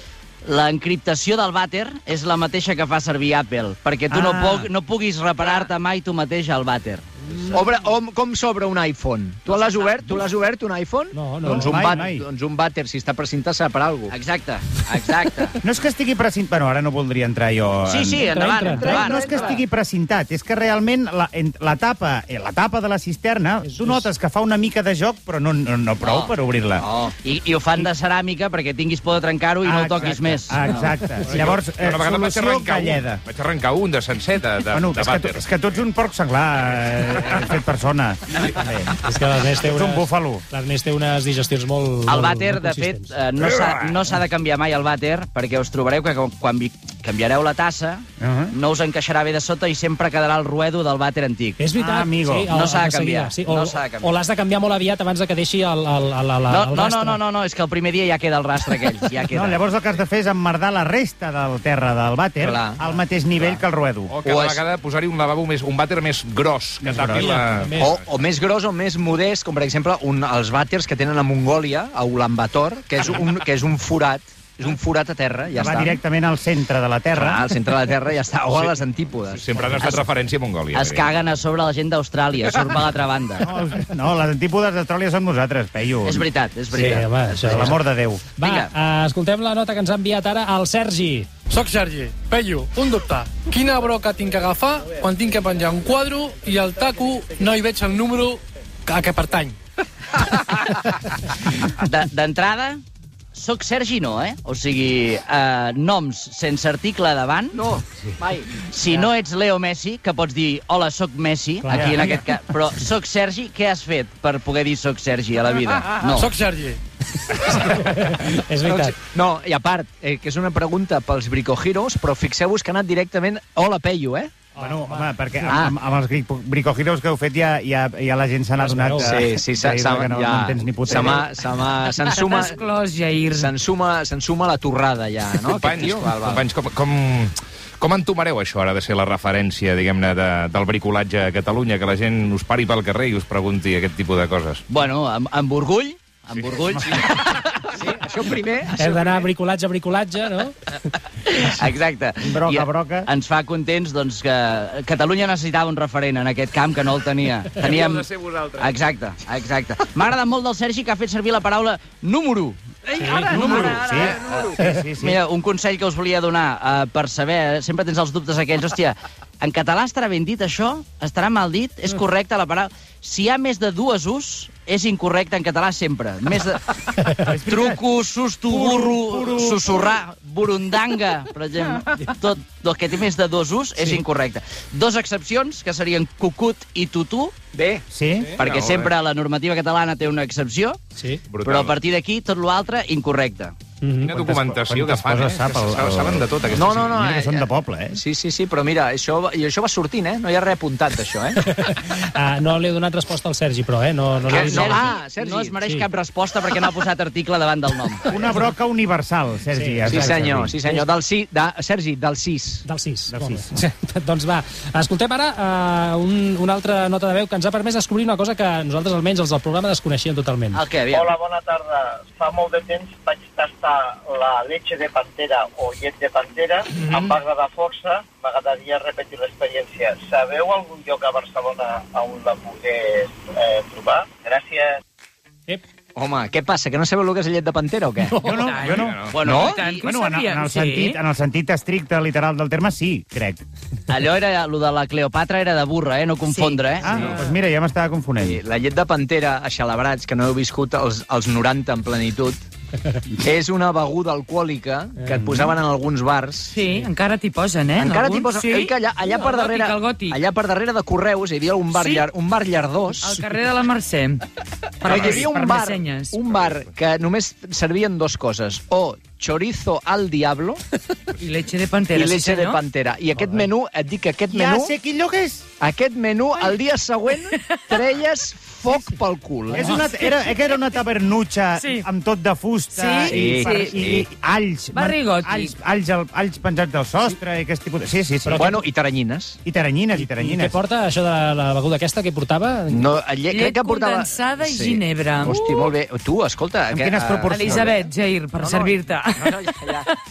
l'encriptació del vàter és la mateixa que fa servir Apple, perquè tu ah. no, Ah. puc, no puguis reparar-te mai tu mateix al vàter. Obre, om, com s'obre un iPhone? Tu l'has obert? Tu l'has obert, un iPhone? No, no. doncs un Mai, bat, mai. Doncs un vàter, si està precintat, serà per alguna cosa. Exacte, exacte. No és que estigui precint... Bueno, ara no voldria entrar jo... Sí, en- sí, Entra, endavant, entra. endavant. no és que estigui precintat, és que realment la, en- la, tapa, eh, la tapa de la cisterna, tu notes que fa una mica de joc, però no, no, no prou No. per obrir-la. No. Oh, I, I ho fan de ceràmica perquè tinguis por de trencar-ho i no ho toquis exacte, més. Exacte. Llavors, eh, una vegada vaig solució arrencar, un, eh? galleda. vaig arrencar un de sencer, de, de, bueno, de és, que tu, vàter. és que tu ets un porc senglar, eh, fet persona. També. És que l'Ernest té, Ets un búfalo. unes- l'Ernest té unes digestions molt... El molt- vàter, molt de fet, consistents. eh, no s'ha no s'ha de canviar mai el vàter, perquè us trobareu que quan- quan vi- canviareu la tassa Ahà. no us encaixarà bé de sota i sempre quedarà el ruedo del vàter antic. És veritat. Ah, amigo. Sí, No s'ha seguida, de canviar, Sí, o, no s'ha de canviar. O l'has de canviar molt aviat abans de que deixi el, el, el, el, No, el no, no, rastre. no, no, no, és que el primer dia ja queda el rastre aquell. Ja queda. No, llavors el que has de fer és emmerdar la resta del terra del vàter Clar. al mateix nivell que el ruedo. O cada o és- vegada posar-hi un lavabo més, un vàter més gros, que tapi gros. la... Més. O, o més gros o més modest, com per exemple un, els vàters que tenen a Mongòlia, a Ulaanbaatar, que és un, que és un forat, és un forat a terra, ja va està. directament al centre de la terra. Clar, al centre de la terra ja està, o a les antípodes. Sempre han estat referència a Mongòlia. Es caguen a sobre la gent d'Austràlia, surt per l'altra banda. No, els- no, les antípodes d'Austràlia són nosaltres, Peyu. És veritat, és Sí, veritat. home, això... Per l'amor de Déu. Va, Vinga. eh, escoltem la nota que ens ha enviat ara el Sergi. Soc Sergi. Pello, un dubte. Quina broca tinc que agafar quan tinc que penjar un quadro i al taco no hi veig el número a què pertany? De- D'entrada, soc Sergi no, eh? O sigui, eh, noms sense article davant. No, mai. Si no ets Leo Messi, que pots dir hola, sóc Messi, Clar. aquí en aquest cas, però sóc Sergi, què has fet per poder dir sóc Sergi a la vida? No. Soc Sergi. És veritat. No, i a part, eh, que és una pregunta pels bricogiros, però fixeu-vos que ha anat directament... Hola, Peyu, eh? Bueno, home, perquè Ah. amb, amb els grico- bricogiros que heu fet ja, ja, ja la gent se n'ha Es adonat veu. que, s'ha- que, s'ha- que no, no en tens ni puta se m'ha... idea. se m'ha- Se'n T'has suma... clos, Jair. Se'n suma, se'n suma la torrada, ja, no? aquest Companys, tio? Val, val. companys com, com, com entomareu això ara de ser la referència, diguem-ne, de, del bricolatge a Catalunya, que la gent us pari pel carrer i us pregunti aquest tipus de coses? Bueno, amb, amb orgull, amb sí. orgull. Sí, això primer... Hem d'anar a bricolatge a bricolatge, no? Exacte. Broca, I broca. Ens fa contents doncs, que Catalunya necessitava un referent en aquest camp que no el tenia. Teníem... Exacte, exacte. M'ha agradat molt del Sergi que ha fet servir la paraula número. Ei, ara, Número, ara, sí. ara, ara, número. Sí, sí, sí. Mira, un consell que us volia donar eh, per saber, eh, sempre tens els dubtes aquells, hòstia, en català estarà ben dit això? Estarà mal dit? És correcte la paraula? Si hi ha més de dues us, és incorrecte en català sempre. Més de... Truco, susto, burro, susurrar, burundanga, per exemple. Tot el que té més de dos us és incorrecte. Dos excepcions, que serien cucut i tutú, Bé, Sí? perquè molt sempre la normativa catalana té una excepció, Sí. Brutal. però a partir d'aquí tot l'altre incorrecte. Quina documentació que quantes fan, eh? coses sap el- Saben- Saben de tot, aquestes No, no, no. Mira eh, que són de eh, poble, eh? Sí, sí, sí, però mira, això, va- i això va sortint, eh? No hi ha res apuntat, d'això, eh? Ah, no li he donat resposta al Sergi, però, eh? No, no, Que l'he dit. no. Sergi, Ah, Sergi. no es mereix Sí. cap resposta perquè no ha posat article davant del nom. Una broca universal, Sergi. has Sí, de servir. senyor, sí, senyor. Del si, de, Sergi, del 6. Del 6. Del sis. doncs va, escoltem ara uh, un, una altra nota de veu que ens ha permès descobrir una cosa que nosaltres, almenys, els del programa desconeixíem totalment. El què, aviam? Hola, bona tarda. Fa molt de temps vaig tastar la leche de pantera o llet de pantera. Mm Mhm. -hmm. Em va agradar força, m'agradaria repetir l'experiència. Sabeu algun lloc a Barcelona on la pogués eh, trobar? Gràcies. Ep, Home, què passa, que no sabeu el que és llet de pantera o què? Jo no, jo no. Bueno, no? i tant, que bueno, ho en, en, el sabíem, sí. sentit, en el sentit estricte literal del terme, sí, crec. Allò era, lo de la Cleopatra era de burra, eh? No confondre, eh? Ah, doncs mira, ja m'estava confonent. Sí, la llet de pantera, a xalabrats, que no heu viscut els, els 90 en plenitud, és una beguda alcohòlica que et posaven en alguns bars. Sí, encara t'hi posen, eh? en Encara t'hi alguns, posen... sí. Sí? Allà, allà, per El gòtic, darrere, el gòtic. allà per darrere de Correus hi havia un bar, Sí. sí? llar, un bar llardós. Al carrer de la Mercè. Per, Però hi havia un per bar, Messenyes. un bar que només servien dues coses. O chorizo al diablo I leche de pantera, i sí, leche de senyor. pantera. I aquest menú, et dic que aquest Ja menú... sé quin lloc és. Aquest menú, el dia següent, treies foc pel cul. És una, era, eh, que era una tavernutxa sí. Sí. amb tot de fusta Sí, i, sí, per- sí. i, i alls, Va rigoti. alls, alls, al- alls penjats del sostre sí. i aquest tipus de... Sí, sí, sí. Però bueno, i taranyines. I taranyines, i I què taranyines. porta això de la, la beguda aquesta que portava? No, lle... Llet crec que portava... condensada i ginebra. Hosti, molt bé. Tu, escolta... eh, Amb quines proporcions? Elisabet, Jair, per no, servir-te. No, no, ja, ja.